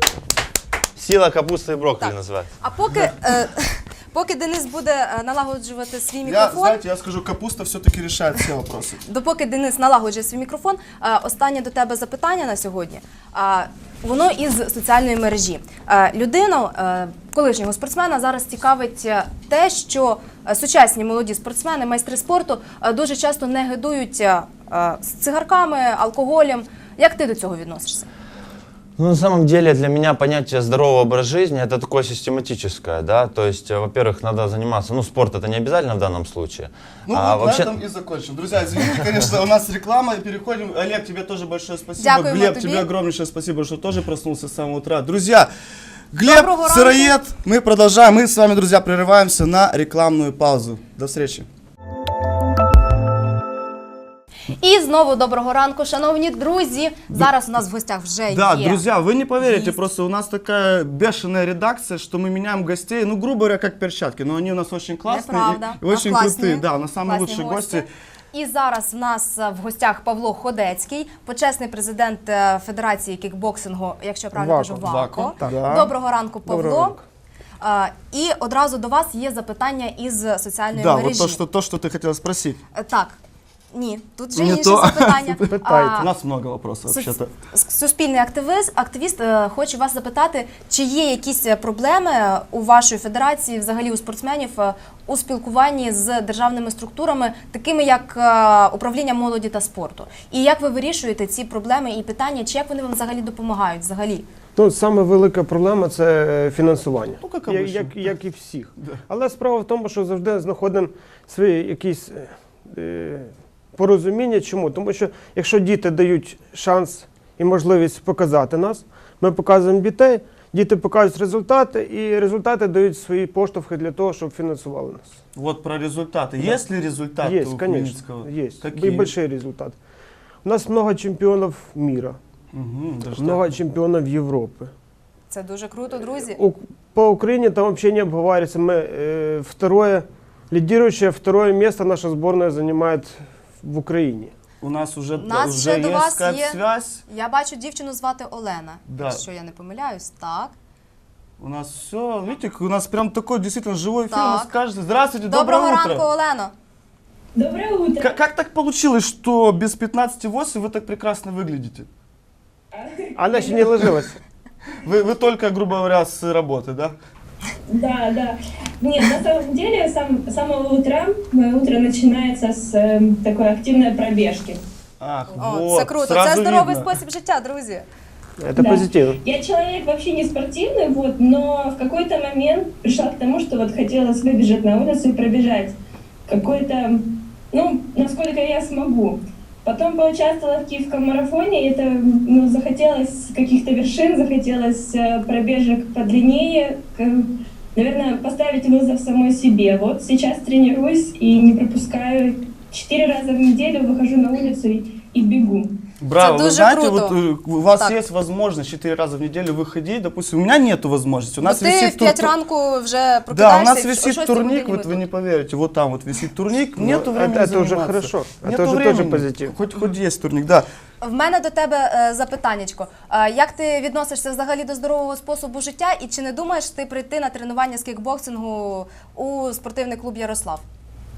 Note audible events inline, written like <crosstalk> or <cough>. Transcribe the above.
Сила капусты и брокколи называется. А поки е, поки Денис буде е, налагоджувати свій Я, мікрофон, знаете, я скажу, капуста все-таки решает все вопросы. <laughs> допоки Денис налагоджує свій мікрофон, е, останнє до тебе запитання на сьогодні. А, Воно із соціальної мережі. Е, Людину, е, колишнього спортсмена, зараз цікавить е, те, що е, сучасні молоді спортсмени, майстри спорту е, дуже часто не гидують е, е, з цигарками, алкоголем. Як ти до цього відносишся? Ну, на самом деле, для меня понятие здорового образа жизни это такое систематическое, да, то есть, э, во-первых, надо заниматься, ну, спорт это не обязательно в данном случае. Ну, а вот вообще, на этом и закончим. Друзья, извините, конечно, у нас реклама, и переходим. Олег, тебе тоже большое спасибо. Глеб, тебе огромнейшее спасибо, что тоже проснулся с самого утра. Друзья, Глеб, Доброго сыроед, мы продолжаем. Мы с вами, друзья, прерываемся на рекламную паузу. До встречи. І знову доброго ранку, шановні друзі. Зараз у нас в гостях вже Да, є. друзі, ви не поверите, Есть. просто у нас така бешеная редакція, що ми міняємо гостей, ну, грубо говоря, як перчатки, але вони у нас очень классные правда. и, и Да, у нас самые І зараз в нас е, в гостях Павло Ходецький, почесний президент е, Федерації кікбоксингу, якщо я правильно кажу, ВАКО. Вако, так. Доброго ранку, Павло. Доброго ранку. Е, І одразу до вас є запитання із соціальної Да, мережі. вот то что, то, что ты е, Так, ні, тут вже Не інше то. запитання. <laughs> А, У нас много вопросов, Сус- вообще-то. с- Суспільний активіст, активіст е, хоче вас запитати, чи є якісь е, проблеми у вашої федерації, взагалі у спортсменів, е, у спілкуванні з державними структурами, такими як е, управління молоді та спорту. І як ви вирішуєте ці проблеми і питання, чи як вони вам взагалі допомагають? Взагалі? Ну, саме велика проблема це е, фінансування, Ну, як як, обично. як, як і всіх. Але справа в тому, що завжди знаходимо свої якісь е, е, порозуміння. Чому? Тому що якщо діти дають шанс і можливість показати нас, ми показуємо дітей, діти показують результати, і результати дають свої поштовхи для того, щоб фінансували нас. От про результати. Да. Є ли результати Є, конечно, є. Какие? І великий результат. У нас багато чемпіонів міра, угу, багато чемпіонів Європи. Це дуже круто, друзі. По Україні там взагалі не обговорюється. Ми, э, второе, лидирующее второе место наша сборная занимает в Україні. У нас уже У нас вже до є вас скайп є- связь. Я бачу дівчину звати Олена, Да. якщо я не помиляюсь, так. У нас все, видите, у нас прям такой дійсно живой эфир. У нас здравствуйте, доброе Доброго ранку, Олено. Доброе утро. Как, как так получилось, что без 15-8 вы так прекрасно выглядите? Она еще не ложилась. Вы, вы только, грубо говоря, с работы, да? Да, да. Нет, на самом деле, сам, с самого утра, мое утро начинается с э, такой активной пробежки. Ах, О, вот, це круто. сразу Це здоровий видно. спосіб життя, друзі. Это Да. позитивно. Я человек вообще не спортивный, вот, но в какой-то момент пришла к тому, что вот хотелось выбежать на улицу и пробежать какой-то, ну, насколько я смогу. Потом поучаствовала в киевском марафоне, и это ну, захотелось каких-то вершин, захотелось э, пробежек подлиннее, к наверное, поставить вызов самой себе. Вот сейчас тренируюсь и не пропускаю. Четыре раза в неделю выхожу на улицу и, и бегу. Браво, Це дуже знаете, круто. вот э, у вас Так. есть возможность 4 рази в неділю виходити, допустим, у мене нету возможности, у Бо ти висит в тур- 5 ранку вже прокидаєшся. Да, у нас висит турнік, вот вы не поверите, вот там вот висит турник, Ну, нету это- времени это уже заниматься. хорошо, Нету уже тоже позитив. Хоч хоть есть турник, да. В мене до тебе е, запитаннячко. Е, як ти відносишся взагалі до здорового способу життя і чи не думаєш ти прийти на тренування з кікбоксингу у спортивний клуб Ярослав?